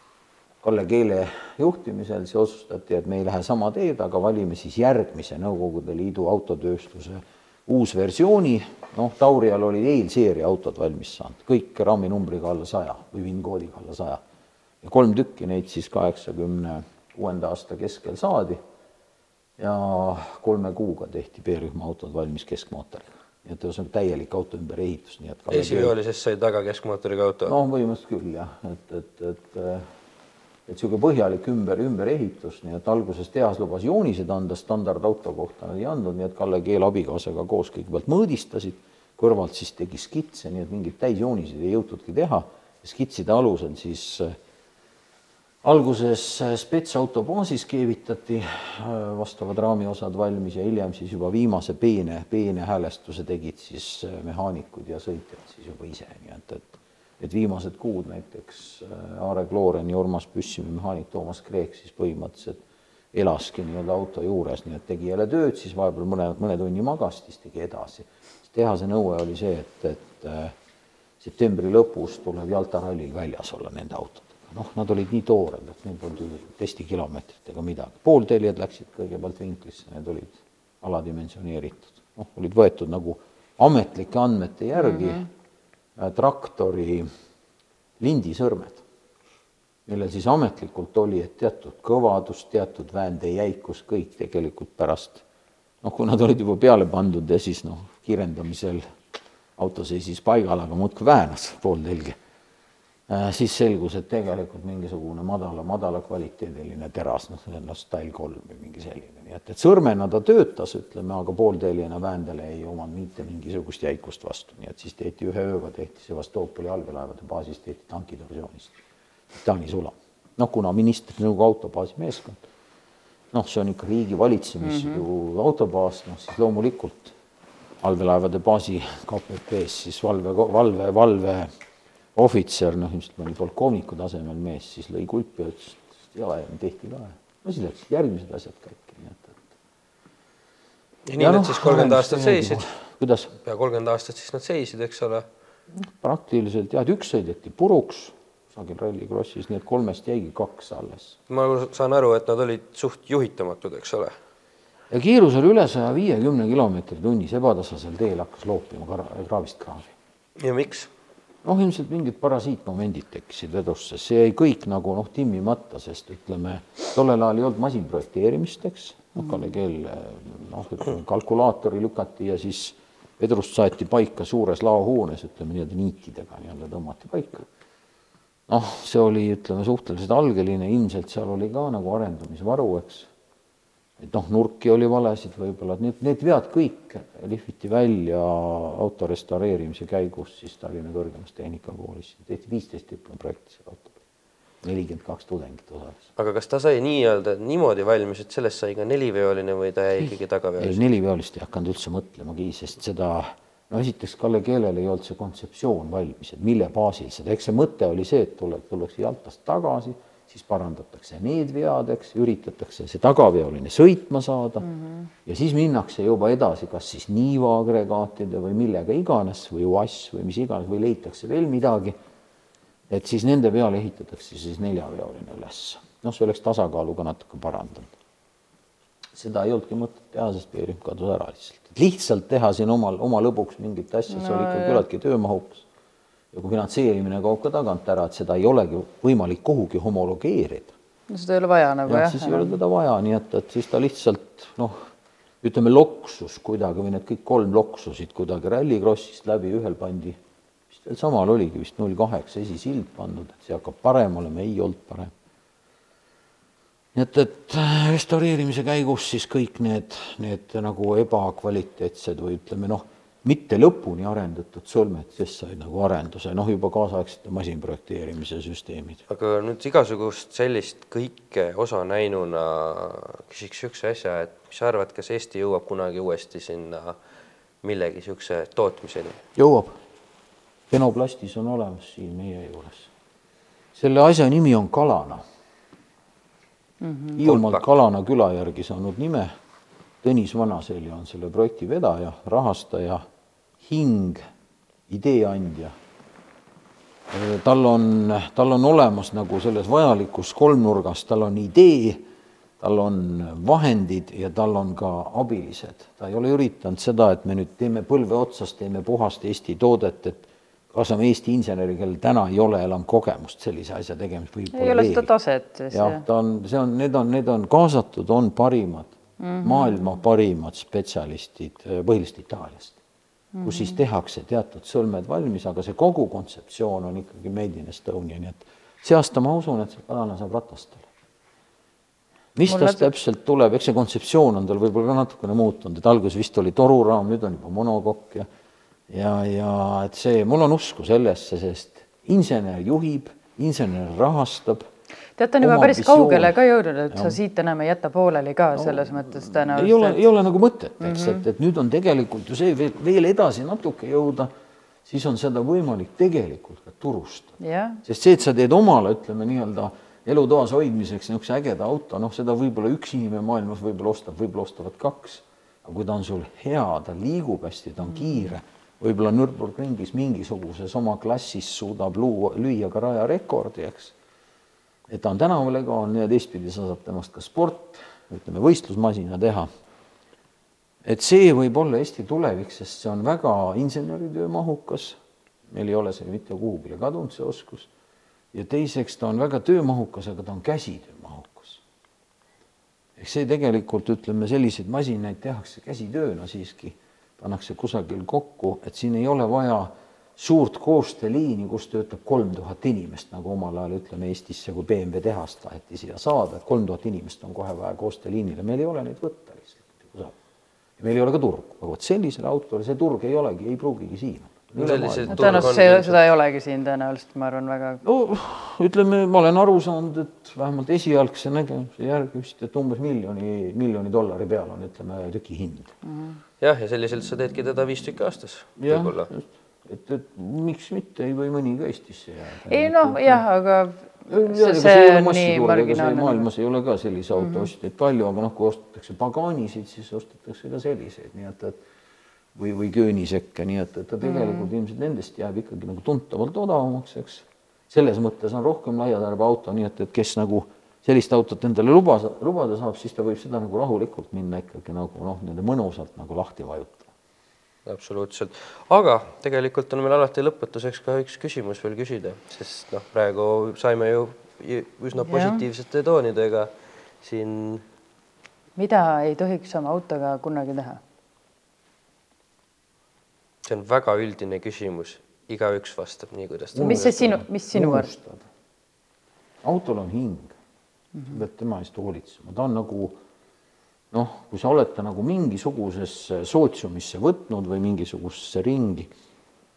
Kalle Keele juhtimisel siis otsustati, et me ei lähe sama teed, aga valime siis järgmise Nõukogude Liidu autotööstuse uusversiooni, noh, Taurial olid eelseeria autod valmis saanud, kõik raamnumbriga alla saja või VIN-koodiga alla saja. ja kolm tükki neid siis kaheksakümne kuuenda aasta keskel saadi ja kolme kuuga tehti B-rühma autod valmis keskmootoriga. nii et ühesõnaga täielik auto ümberehitus, nii et esivioolises sai taga keskmootoriga auto? noh, põhimõtteliselt küll jah, et, et, et et niisugune põhjalik ümber, ümberehitus, nii et alguses tehas lubas joonised anda standardauto kohta, nad ei andnud, nii et Kalle Keel abikaasaga koos kõigepealt mõõdistasid, kõrvalt siis tegi skitse, nii et mingeid täisjooniseid ei jõutudki teha. skitside alusel siis äh, alguses äh, spetsauto baasis keevitati äh, vastavad raamiosad valmis ja hiljem siis juba viimase peene, peene häälestuse tegid siis mehaanikud ja sõitjad siis juba ise, nii et, et et viimased kuud näiteks äh, Aare Klooren ja Urmas Püssimäe mehaanik Toomas Kreek siis põhimõtteliselt elaski nii-öelda auto juures, nii et tegi jälle tööd, siis vahepeal mõne, mõne tunni magas, siis tegi edasi. tehase nõue oli see, et, et äh, septembri lõpus tuleb Jalta rallil väljas olla nende autodega. noh, nad olid nii toored, et neil polnud testikilomeetrit ega midagi. poolteljed läksid kõigepealt vinklisse, need olid aladimensioneeritud. noh, olid võetud nagu ametlike andmete järgi mm. -hmm Äh, traktori lindisõrmed, millel siis ametlikult oli, et teatud kõvadus, teatud väände jäikus, kõik tegelikult pärast noh, kui nad olid juba peale pandud ja siis noh, kiirendamisel auto seisis paigal, aga muudkui väänas pooltelge. Äh, siis selgus, et tegelikult mingisugune madala, madala kvaliteediline teras, noh, see on Style kolm või mingi selline, nii et, et sõrmena ta töötas, ütleme, aga poolteljena väändele ei omanud mitte mingisugust jäikust vastu, nii et siis tehti ühe ööga, tehti Sevastopoli allveelaevade baasis, tehti tankidivisioonist Taani sula. noh, kuna ministri nõukogu autobaasi meeskond, noh, see on ikka riigi valitsemis mm -hmm. ju autobaas, noh siis loomulikult allveelaevade baasi KPP-s siis valve, valve, valve ohvitser, noh, ilmselt oli polkovniku tasemel mees, siis lõi kulpi ja ütles, et jaa, ja tehti ka. no siis läksid järgmised asjad käiku, nii et, et ja nii ja nad no, siis kolmkümmend aastat seisid. kuidas? pea kolmkümmend aastat siis nad seisid, eks ole. praktiliselt jah, et üks sõideti puruks kusagil Rallycrossis, nii et kolmest jäigi kaks alles. ma saan aru, et nad olid suht juhitamatud, eks ole. ja kiirus oli üle saja viiekümne kilomeetri tunnis, ebatasasel teel hakkas loopima kraavist kraavi. ja miks? Noh, ilmselt mingid parasiitmomendid tekkisid vedusse, see jäi kõik nagu noh, timmimata, sest ütleme, tollel ajal ei olnud masinprojekteerimist, eks, noh, Kalle Keel noh, ütleme kalkulaatori lükati ja siis vedrust saeti paika suures laohoones, ütleme nii-öelda niitidega nii-öelda tõmmati paika. noh, see oli, ütleme, suhteliselt algeline, ilmselt seal oli ka nagu arendumisvaru, eks et noh, nurki oli valesid võib-olla, et need, need vead kõik lihviti välja auto restaureerimise käigus siis Tallinna Kõrgemas Tehnikakoolis, tehti viisteist diplomiprojekti selle auto peal, nelikümmend kaks tudengit osales. aga kas ta sai nii-öelda niimoodi valmis, et sellest sai ka neliveoline või ta jäi ikkagi tagaveoliseks? neliveolist ei hakanud üldse mõtlemagi, sest seda no esiteks Kalle Keelel ei olnud see kontseptsioon valmis, et mille baasil seda, eks see mõte oli see, et tuleb, tullakse Jaltast tagasi siis parandatakse need vead, eks, üritatakse see tagaveoline sõitma saada mm -hmm. ja siis minnakse juba edasi, kas siis niiva agregaatide või millega iganes või uass või mis iganes või leitakse veel midagi. et siis nende peale ehitatakse siis neljaveoline üles. noh, see oleks tasakaalu ka natuke parandanud. seda ei olnudki mõtet teha, sest PRIF kadus ära lihtsalt. lihtsalt teha siin omal, oma lõbuks mingit asja no,, see oli ikka küllaltki töömahukas ja kui finantseerimine kaob ka tagant ära, et seda ei olegi võimalik kuhugi homologeerida. no seda ei ole vaja nagu jah? siis ei ole teda vaja, nii et, et siis ta lihtsalt noh, ütleme loksus kuidagi või need kõik kolm loksusid kuidagi Rallycrossist läbi, ühel pandi, vist veel samal oligi vist null kaheksa esisild pandud, et see hakkab parem olema, ei olnud parem. nii et, et restaureerimise käigus siis kõik need, need nagu ebakvaliteetsed või ütleme noh mitte lõpuni arendatud sõlmed, kes said nagu arenduse, noh, juba kaasaegsete masinprojekteerimise süsteemid. aga nüüd igasugust sellist kõike osanäinuna küsiks niisuguse asja, et mis sa arvad, kas Eesti jõuab kunagi uuesti sinna millegi niisuguse tootmiseni? jõuab. Penoplastis on olemas siin meie juures. selle asja nimi on Kalana mm. -hmm. Hiiumaalt Kalana küla järgi saanud nime Tõnis Vanaselja on selle projekti vedaja, rahastaja, hing, idee andja. tal on, tal on olemas nagu selles vajalikus kolmnurgas, tal on idee, tal on vahendid ja tal on ka abilised. ta ei ole üritanud seda, et me nüüd teeme põlve otsas, teeme puhast Eesti toodet, et kaasame Eesti inseneri, kellel täna ei ole enam kogemust sellise asja tegemist. ei ole seda taset jah, ta on, see on, need on, need on kaasatud, on parimad mm -hmm. maailma parimad spetsialistid äh, põhiliselt Itaaliast mm, -hmm. kus siis tehakse teatud sõlmed valmis, aga see kogu kontseptsioon on ikkagi made in Estonia, nii et see aasta ma usun, et see kalana saab ratastele. mis Mul tast täpselt tuleb, eks see kontseptsioon on tal võib-olla ka natukene muutunud, et alguses vist oli toruraam, nüüd on juba monokokk ja ja, ja et see, mul on usku sellesse, sest insener juhib, insener rahastab tead, ta on juba päris visioon. kaugele ka jõudnud, et ja. sa siit enam ei jäta pooleli ka no, selles mõttes tõenäoliselt. ei ole ei ole nagu mõtet, eks mm, -hmm. et, et nüüd on tegelikult ju see veel, veel edasi natuke jõuda, siis on seda võimalik tegelikult ka turustada. sest see, et sa teed omale, ütleme nii-öelda elutoas hoidmiseks niisuguse ägeda auto, noh, seda võib-olla üks inimene maailmas võib-olla ostab, võib-olla ostavad kaks. aga kui ta on sul hea, ta liigub hästi, ta on kiire, võib-olla Nürburgringis mingisuguses oma klassis suudab luua, lüüa ka rajarekordi, eks et ta on tänavalegaal ja teistpidi sa saad temast ka sport, ütleme võistlusmasina teha. et see võib olla Eesti tulevik, sest see on väga inseneritöö mahukas. meil ei ole see mitte kuhugile kadunud, see oskus. ja teiseks ta on väga töömahukas, aga ta on käsitöö mahukas. eks see tegelikult ütleme, selliseid masinaid tehakse käsitööna siiski, pannakse kusagil kokku, et siin ei ole vaja suurt koostööliini, kus töötab kolm tuhat inimest, nagu omal ajal ütleme Eestisse, kui BMW tehast taheti siia saada, et kolm tuhat inimest on kohe vaja koostööliinile, meil ei ole neid võtta lihtsalt. ja meil ei ole ka turgu, aga vot sellisele autole see turg ei olegi, ei pruugigi siin tõenäoliselt see, seda ei olegi siin tõenäoliselt, ma arvan väga. no ütleme, ma olen aru saanud, et vähemalt esialgse nägemuse järgi vist, et umbes miljoni, miljoni dollari peal on, ütleme, tüki hind mm. -hmm. jah, ja selliselt sa teedki teda viis tükki aastas võib-olla et, et miks mitte, ei või mõni ka Eestisse jääda. ei noh, jah, aga see ei ole massituur, ega see maailmas ei ole ka sellise auto mm -hmm. ostjaid palju, aga noh, kui ostetakse Paganisid, siis ostetakse ka selliseid, nii et, et või, või köönisekke, nii et, et ta tegelikult mm -hmm. ilmselt nendest jääb ikkagi nagu tuntavalt odavamaks, eks. selles mõttes on rohkem laiatärbe auto, nii et, et kes nagu sellist autot endale luba, lubada saab, siis ta võib seda nagu rahulikult minna ikkagi nagu noh, nii-öelda mõnusalt nagu lahti vajutada absoluutselt, aga tegelikult on meil alati lõpetuseks ka üks küsimus veel küsida, sest noh, praegu saime ju üsna positiivsete toonidega siin. mida ei tohiks oma autoga kunagi teha? see on väga üldine küsimus, igaüks vastab nii, kuidas ta. mis see sinu, mis sinu arvates? autol on hing mm, -hmm. tema eest hoolitsema, ta on nagu noh, kui sa oled ta nagu mingisugusesse sootsiumisse võtnud või mingisugusesse ringi,